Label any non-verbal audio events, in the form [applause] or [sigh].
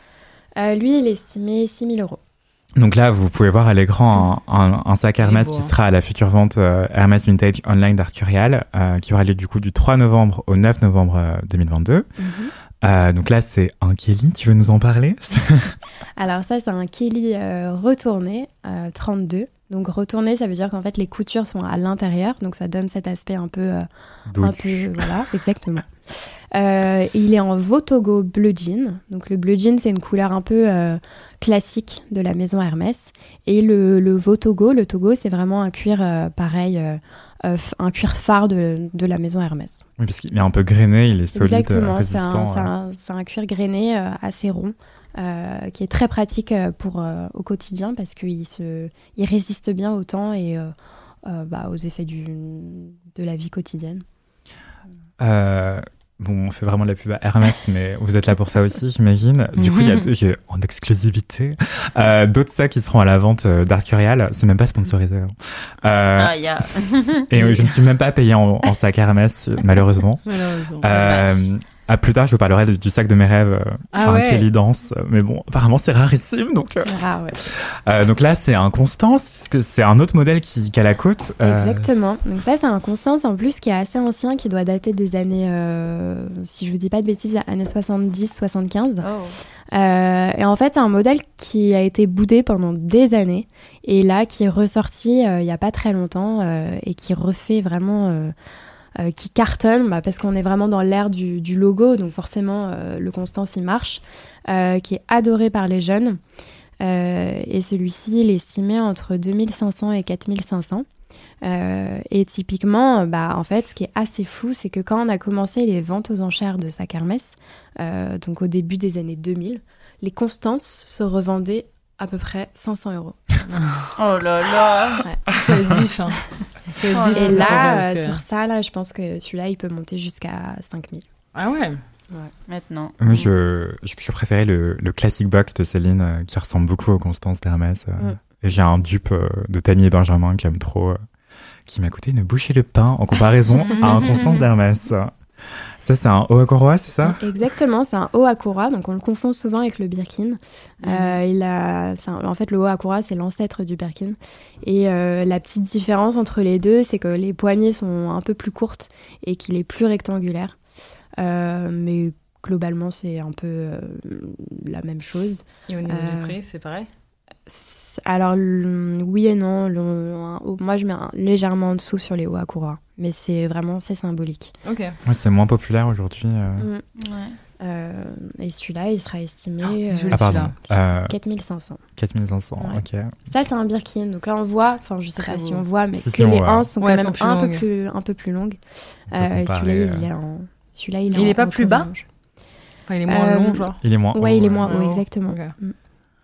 Euh, Lui, il est estimé 6 000 euros. Donc là, vous pouvez voir à l'écran un, Mm. un- un sac Hermès beau, qui hein. sera à la future vente euh, Hermès Vintage Online d'Arcurial, euh, qui aura lieu du coup du 3 novembre au 9 novembre euh, 2022. Mm-hmm. Euh, donc là, c'est un Kelly. Tu veux nous en parler Alors ça, c'est un Kelly euh, retourné, euh, 32. Donc retourné, ça veut dire qu'en fait les coutures sont à l'intérieur, donc ça donne cet aspect un peu, euh, [laughs] un Donc, peu voilà, exactement. [laughs] Euh, il est en Votogo bleu jean. Donc le bleu jean, c'est une couleur un peu euh, classique de la maison Hermès. Et le, le Votogo, le Togo, c'est vraiment un cuir euh, pareil, euh, euh, f- un cuir phare de, de la maison Hermès. Oui, parce qu'il est un peu grainé, il est solide, euh, Exactement, c'est un, résistant. c'est euh. un- c'est un cuir grainé euh, assez rond euh, qui est très pratique euh, pour, euh, au quotidien parce qu'il se, il résiste bien au temps et euh, euh, bah, aux effets du, de la vie quotidienne. Euh, bon, on fait vraiment de la pub à Hermès, mais vous êtes là pour ça aussi, j'imagine. Du coup, il y a Mhm. il y a, en exclusivité euh, d'autres sacs qui seront à la vente euh, d'Arcurial. C'est même pas sponsorisé. hein. Euh, Ah, il y a- et euh, je ne suis même pas payé en, en sac Hermès, [laughs] malheureusement. Malheureusement. Euh, à plus tard, je vous parlerai de- du sac de mes rêves, euh, Ah enfin, ouais. Kelly Dance. euh, Mais bon, apparemment, c'est rarissime. Donc, euh, Ah ouais. euh, donc là, c'est un constant. c'est- C'est un autre modèle qui, qu'à la côte. euh, Exactement. Donc ça, c'est un Constance en plus qui est assez ancien, qui doit dater des années, euh, si je vous dis pas de bêtises, années 70-75. Oh. Euh, et en fait, c'est un modèle qui a été boudé pendant des années et là qui est ressorti euh, il n'y a pas très longtemps euh, et qui refait vraiment, euh, euh, qui cartonne bah, parce qu'on est vraiment dans l'ère du, du logo, donc forcément euh, le Constance il marche, euh, qui est adoré par les jeunes. Euh, et celui-ci, il est estimé entre 2500 et 4500. Euh, et typiquement, bah, en fait, ce qui est assez fou, c'est que quand on a commencé les ventes aux enchères de sa kermesse, euh, donc au début des années 2000, les Constances se revendaient à peu près 500 euros. Oh là là. Faut être vif, hein. Faut être Oh, vif, c'est Et c'est là, intéressant, euh, c'est- sur ça, là, je pense que celui-là, il peut monter jusqu'à 5000. Ah ouais. Maintenant. Moi, je, je, je préférais le, le classic box de Céline euh, qui ressemble beaucoup au Constance d'Hermès. euh, Mm. Et j'ai un dupe euh, de Tammy et Benjamin qui aime trop, euh, qui m'a coûté une bouchée de pain en comparaison à un Constance d'Hermès. Ça, c'est un haut à courroie, c'est Mm. ça Exactement, c'est un haut à courroie, donc on le confond souvent avec le birkin. Euh, il a, c'est un- en fait, le haut à courroie, c'est l'ancêtre du birkin. Et euh, la petite différence entre les deux, c'est que les poignées sont un peu plus courtes et qu'il est plus rectangulaire. Euh, mais globalement, c'est un peu euh, la même chose. Et au niveau Euh, du prix, c'est pareil C'est- Alors, le- oui et non. le- un haut- moi, je mets un- légèrement en dessous sur les hauts à courroie. Mais c'est vraiment, c'est symbolique. Ok. Ouais, C'est moins populaire aujourd'hui. euh. Mm. Ouais. Euh, et celui-là, il sera estimé Oh, euh, joli. Ah, pardon. Euh, 4500. 4500, Ouais. ok. Ça, c'est un birkin. Donc là, on voit, enfin, je sais Très pas si beau. on voit, mais Si, que si, on les voit. hanches sont Ouais, quand même elles sont un, plus peu plus, un peu plus longues. On peut Euh, et comparer, celui-là, euh, il est en. Celui-là, il est, Il en est pas entre plus bas orange. Enfin, il est moins Euh, long, genre. Il est moins Ouais, haut, il est moins haut, Ouais, haut. exactement. Ok. Mm.